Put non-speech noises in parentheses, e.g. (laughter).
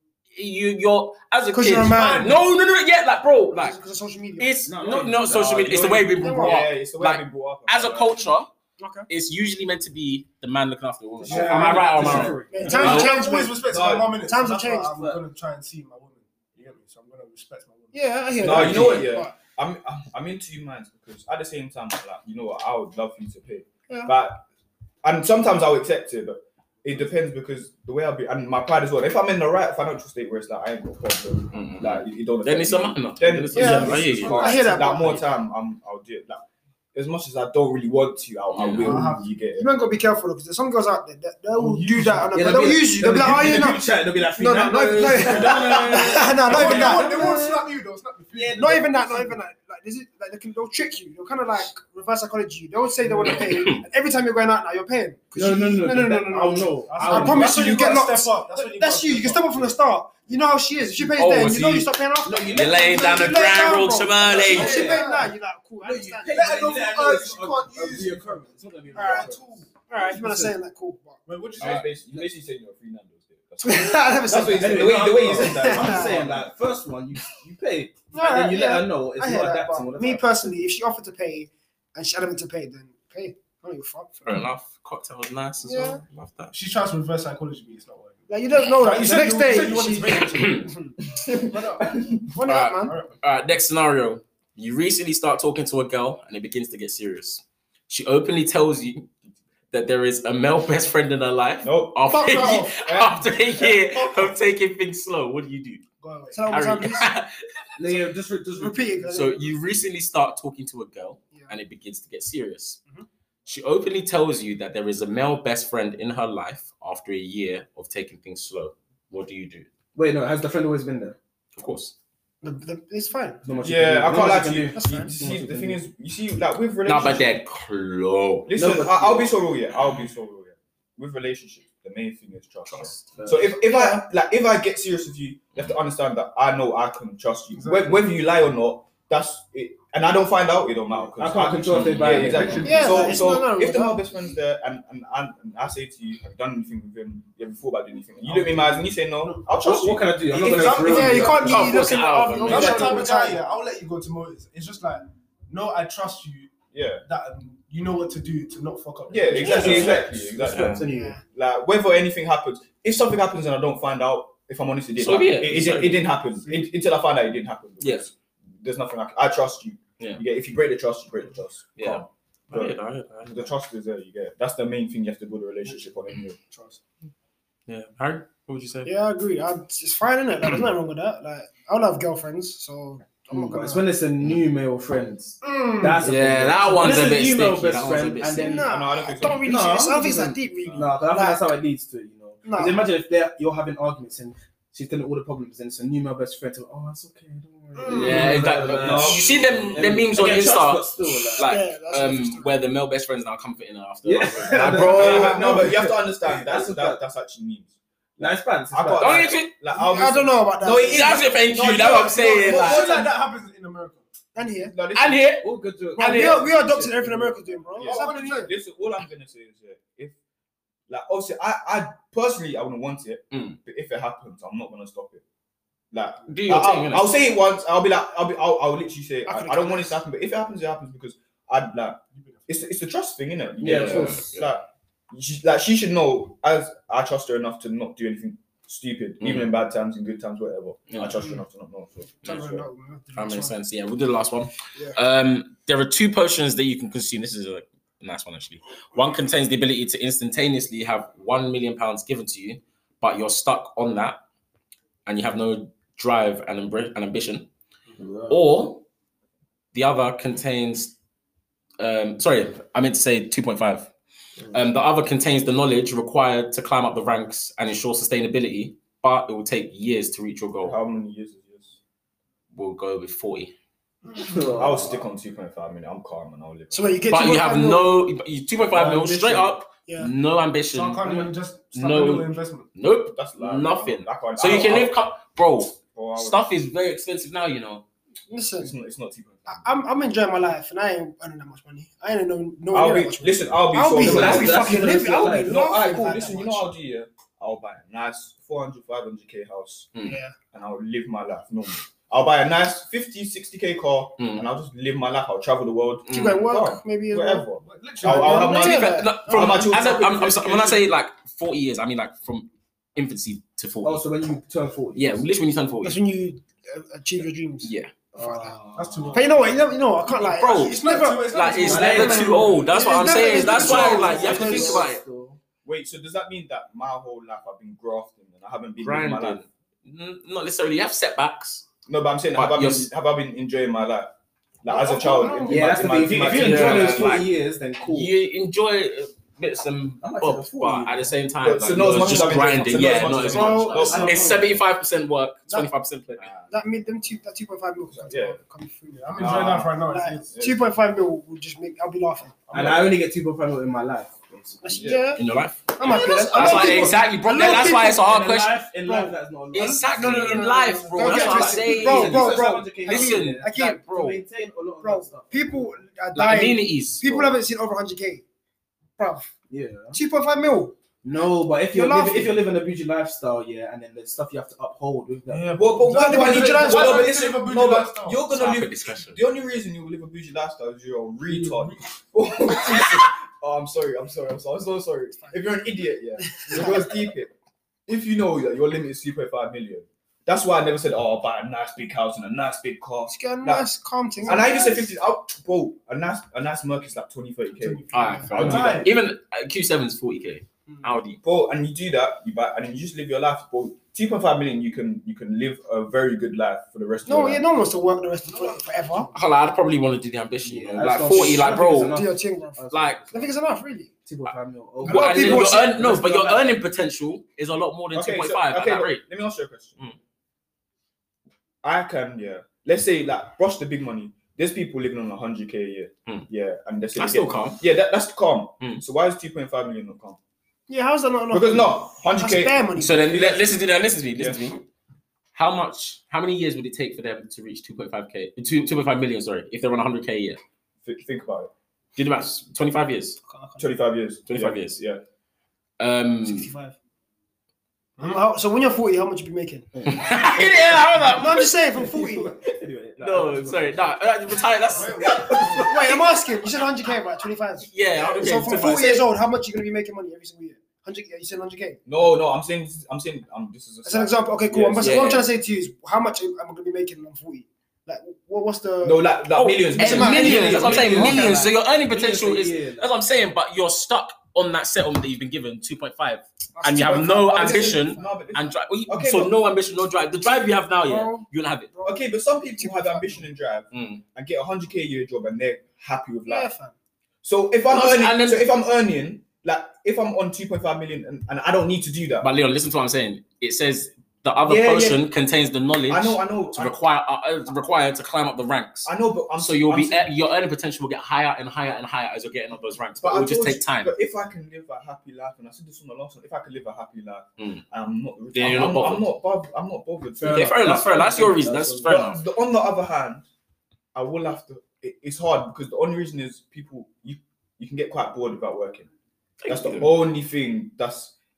you, you're as a 'Cause kid. you're a man. No, no, no. Yeah, like bro, like because of social media. it's No, not no, not no, social media. It's the way we've been no, brought Yeah, up. it's the way Like, we've been brought up. As a culture, Okay. it's usually meant to be the man looking after the woman. Yeah, am I right or am I disagree. wrong? Yeah, times Times have No. have changed. changed. Always man. respect No, my woman. innit? times have That's why changed, I'm but- gonna try and see my woman. You get me? So I'm gonna respect my woman. Yeah, I hear No, that. you know what, yeah. But- I'm I'm- I'm in two minds because at the same time, I'm like you know what, I would love for you to pay, Yeah. but and sometimes I'll accept it, but it depends because the way I'll be and my pride as well. If I'm in the right financial state where it's like I ain't got a problem, Mm. like you don't. Then affect it's me. a man. Then Then it's yeah, a man. fine. I hear that, Like but- more time, I'm, I'll do it. Like as much as I don't really want to, I'll, I Yeah. will. I have- You get You it. man gotta be careful because there's some girls out there that they will Use do that and Yeah, but they'll be like- use you. They'll be like, oh in yeah, the no, (laughs) group chat, They'll be like, no, no, no, "Fernando." no, no, not even They won't- They won't that. slap you. They'll slap you. Yeah, (laughs) Not even that. Not even that. Like this is like they can they'll trick you. They'll kind of like reverse psychology. you. They'll say they want to pay. and Every time you're going out now, you're paying. 'Cause (laughs) No, you- no, Oh, no, no, no, no, that- no, I'll no. know. That's I'll I when- know. promise that's you, when you get gotta knocked. Step up. That's, when you That's gotta you. You can step up from the start. You know how she is. If she pays Oh, there, you so know you- you stop paying after. No, you You're let laying No, down you the let it ground down, rules, bro. Shamali. Yeah. If she pays now, you're like, cool. I No, you understand. let All her know Yeah. for us, Yeah. she can't use Yeah. it. It's not gonna be a Alright. recurrence. right, if you're not saying that, cool. but- (laughs) Wait, what'd you So it's say? basically, you're basically saying you're free Nando's there. That's what I never said That's what that. he said. The Anyway, way the way no, you said that. I'm just saying, like, first one, you you pay, and Alright, then you yeah. let her know it's I hear not that, adapting. but me personally, if she offered to pay and she adamant to pay, then pay. I don't give a fuck. Fair enough. Cocktail was nice as Yeah. well. Love that. She tries to reverse psychology me. It's not working. (laughs) Like you don't know that. Like, the next you day, said you she, wanted to pay. (coughs) What up? what Alright. up, man? All right, next scenario. You recently start talking to a girl and it begins to get serious. She openly tells you that there is a male (laughs) best friend in her life. Nope. After, Fuck a that (laughs) ye- (laughs) off. after a year of taking things slow, what do you do? Go away. Say that one more time, Harry. (laughs) please. No, yeah, just re- just repeat. Repeat it. 'cause I so didn't- you recently start talking to a girl Yeah. and it begins to get serious. Mhm. She openly tells you that there is a male best friend in her life after a year of taking things slow. What do you do? Wait, no, has the friend always been there? Of course. The- the- it's fine. Not much you can Yeah, do. I Not can't much lie to can you. do. That's You fine. see, the thing is, you see, like with relationships. No, but they're close. Listen, No, but- I, I'll be so real. Yeah, I'll be so real. Yeah. With relationships, the main thing is trust. yeah. Trust. uh, So if, if I like if I get serious with you, you have to understand that I know I can trust you. Whe- Exactly. Whether you lie or not, that's it. And I don't find out, it don't matter. 'cause I can't control if they buy yeah, it. exactly. Yeah, so, it's so not- no, if the no. male best friend's there and, and, and, and I say to you, have you done anything with him? You ever thought about doing anything? You look me in my eyes and you say no, I'll trust What, you. what can I do? I'm not If gonna. that- throw yeah, it. you can't. Oh, You of look course, in the it's out oven. of them, You I'm yeah. that don't type know of guy. Yeah, I'll let you go to motives. It's just like, no, I trust you. yeah. That um, you know what to do to not fuck up. Yeah, exactly, Yeah. exactly, exactly. Yeah. Anyway. Like whether anything happens, if something happens and I don't find out, if I'm honest, it didn't. So happen. be it. It, it didn't- it didn't happen It- until I find out it didn't happen. Yeah. There's nothing I, can, I trust you. Yeah. You get if you break the trust, you break the trust. Yeah. Calm. I hear that, I hear that, I hear The that. trust is there. You get. That's the main thing you have to build a relationship on. Anyway. Trust. Yeah. Harry, what would you say? Yeah, I agree. I, it's fine, innit? Like, there's nothing wrong with that. Like, I don't have girlfriends, so I'm not Mm, but gonna. it's when it's a new male friend. Mm. That's a Yeah, problem. that When one's it's a bit new male sticky, best that one's a friend, bit and then Nah, No, I don't think so. don't really No, see I this. I don't don't think it's that think deep, really. No, but I think Like- that's how it leads to it, you know. Nah. Because imagine if they're, you're having arguments and she's telling all the problems, and it's a new male best friend. To, oh, it's okay, Mm. don't worry. Yeah, Blah, exactly. blah, You blah. see them the memes on Again, trust, Insta, but still, like- like Yeah, that's um, interesting. where the male best friends now comforting her after. (laughs) Yeah. Like, Yeah, bro, but- no, but you have to understand That's that's a that, that's actually memes. Nah, it's bad. It's I bad. got- don't you think? Like I'll be- I don't know about that. No, it is. That's it, thank No, you. That's what I'm saying. What, Like, what like that happens in America? And here, No, this and is- here, All "Oh, good. to- And we it- are we are adopting everything America's doing, bro. Yeah. What's happening here? This, all I'm gonna say is yeah, if Like obviously, I, I personally I wouldn't want it, Mm. but if it happens, I'm not gonna stop it. Like Do I, your thing, I'll, innit? I'll say it once. I'll be like, I'll be, I'll, I'll literally say, I I, can I don't want it to happen. But if it happens, it happens because I like it's it's a trust thing, innit? Yeah, of course. It's Like, she, like she should know as I trust her enough to not do anything stupid, even in bad times, in good times, whatever. I Yeah. trust her enough to not know. So. Don't really know, man. That makes sense. Yeah, we'll do the last one. Yeah. Um, there are two potions that you can consume. This is a nice one actually. One contains the ability to instantaneously have one million pounds given to you, but you're stuck on that, and you have no drive and, ambri- and ambition. Or the other contains, um, sorry, I meant to say two point five. Um, the other contains the knowledge required to climb up the ranks and ensure sustainability, but it will take years to reach your goal. How many years is this? We'll go with forty. I'll stick on two point five minute. I'm calm and I'll live. So wait, you get But you have 2.5 mil. Uh, no, you 2.5 mil ambition. straight up, Yeah. no ambition. So I can't even just stop No. no investment. Nope. That's like Nothing. I can't, So I you can I- live, com- bro. oh, I would- Stuff is very expensive now, you know. Listen, It's Mm. not. It's not two point I- I'm I'm enjoying my life, and I ain't earning that much money. I ain't no no I'll one be much money. listen. I'll be. I'll so be- no, I'll that's- be that's fucking the living, I'll life. be No, alright, laughing cool. at that Listen, you know much. what I'll do here. I'll buy a nice 400, 500 k house Yeah. and I'll live my life normal. I'll buy a nice 50, 60 k car Mm. and I'll just live my life. I'll travel the world, Keep going work, Go. maybe as well. whatever. But I'll, literally, I'll have Yeah, my. yeah. No, from, How much you as a, want? I'm, I'm, so- when I say like 40 years, I mean like from infancy to 40. Oh, so when you turn 40. yeah, literally when you turn That's 40. when you uh, achieve your dreams. Yeah. Ah, that's too But you know what? You know, you know what? I can't lie. Bro, it's never. it's Like, it's It's never never too old. That's what it's I'm never- saying. it's That's never why, too like, old. you have to think It's about it. Wait, so does that mean that my whole life I've been grafting and I haven't been living my life? Grinding. N- Not necessarily. You have setbacks. No, but I'm saying, But have I, been, you're s- have I been enjoying my life? Like, as No, a child, no. in- in Yeah, my- that's in the my thing. If you teenage if you years, enjoy Yeah, those like, 40 years, then cool. You enjoy uh, bits and How much is bobs, it? 40? but at the same time, But- like, so not as you're much as just I've been doing- grinding. so not as yeah, much not as as I've been much. doing. Bro, No, I- It's seventy-five percent work, twenty-five percent play. That made them two. That two point five mil. Yeah. Come through. I'm enjoying Nah. life right now. Like, It's, it's, two point five mil will just make. I'll be laughing. And I only get 2.5 million in my life. basically. That's, Yeah. yeah. in your life. I'm happy. with that. I That's know why people- exactly, bro. I know That's why it's a hard in question. Life, in life, that's not a lot. Exactly No, no, no, no, in no, life, bro. Don't That's get what I'm twisted. saying. Bro, bro, bro. Listen, I can't- bro. Maintain a lot of Bro, that stuff. people are Like dying. amenities. People bro. haven't seen over hundred k. Bruv, Yeah. two point five mil. No, but if you're, You're living, laughing. if you're living a bougie lifestyle, yeah, and then the stuff you have to uphold with that. yeah, but Well, but why Exactly, do but you I live why just- do I why listen- live a bougie no, but lifestyle? You're gonna Topic live. discussion. The only reason you live a bougie lifestyle is you're a retard. (laughs) oh, I'm sorry. I'm sorry. I'm sorry. I'm so sorry. If you're an idiot, yeah, you're gonna deep it. If you know that your limit is 3.5 million, that's why I never said, "Oh, I'll buy a nice big house and a nice big car." Just get a Nah. nice calm thing. And I even said 50. Oh, bro, a nice, a nice Merc is like 20, 30 k. Alright, fair, I'll do Alright. that. Even Q7 is forty k. Hmm. Audi. Bro, and you do that, you buy, and then you just live your life. Bro, 2.5 million, you can, you can live a very good life for the rest No, of yeah, your life. no one wants to work the rest of the forever. Hold on, I'd probably want to do the ambition. You Yeah, know, that's like not- forty, like bro, Enough. Do your thing, bruv. like. I think it's enough, really. 2.5 million. A lot Well, of and then people your say- earn, no, but your earning potential is a lot more than two point five so- at that but rate. Let me ask you a question. Mm. I can, yeah. Let's say like brush the big money. There's people living on 100k a year, Mm. yeah, and they say That's they still get- calm. Yeah, that, that's calm. Mm. So why is 2.5 million not calm? Yeah, how's that not enough? Because no, That's 100k. bare money. So then, li- listen to me. Listen to me. Listen to me. How much? How many years would it take for them to reach 2.5k? 2, 2.5 million. Sorry, if they're on 100k a year. Th- think about Do the maths. 25 years. it. 25 years. 25 yeah. years. Yeah. (laughs) (laughs) Um. 65. How- So when you're 40, how much you be making? yeah, how about- No, I'm just saying, from 40. Wait, anyway, nah, No, that's- sorry, no, nah, retire. That's I'm asking. You said 100k, right? 25. yeah. Okay, so from 40 years old, how much you going to be making money every single year? 100, yeah, you said 100k. No, no, I'm saying, this is- I'm saying, um, this is. A As an example, okay, cool. Yeah, I'm, what yeah, I'm yeah. trying to say to you is, how much am I going to be making when I'm 40? Like, what, what's the. No, like, like Oh, millions. it's Hey, millions. man, millions. That's what I'm saying. millions. Millions. So your earning Millions potential a is. year. That's what I'm saying. But you're stuck on that settlement that you've been given, 2.5, that's and you have 2.5. no But listen, ambition No, but and drive. well, you- Okay, so but- no ambition, no drive. The drive you have now, yeah, Bro. you don't have it. okay, but some people have ambition and drive Mm. and get a 100k a year job and they're happy with life. Yeah, fam. So if I'm Because- earning, and then- so if I'm earning, like if I'm on 2.5 million and, and I don't need to do that. But Leon, listen to what I'm saying. It says the other Yeah, yeah. potion contains the knowledge I know, I know, to I know, require uh, uh, required to climb up the ranks. I know, but I'm so you'll I'm be saying- e- your earning potential will get higher and higher and higher as you're getting up those ranks. But, it I will just told take you, time. But if I can live a happy life, and I said this on the last one, if I can live a happy life, Mm. I'm not. Then I'm, you're not I'm, bothered. I'm not bothered. I'm not bothered. Fair Okay, enough. fair enough. Fair enough. That's your reason. That's That's fair But enough. the- on the other hand, I will have to. It, it's hard because the only reason is people you you can get quite bored about working. That's the only thing that's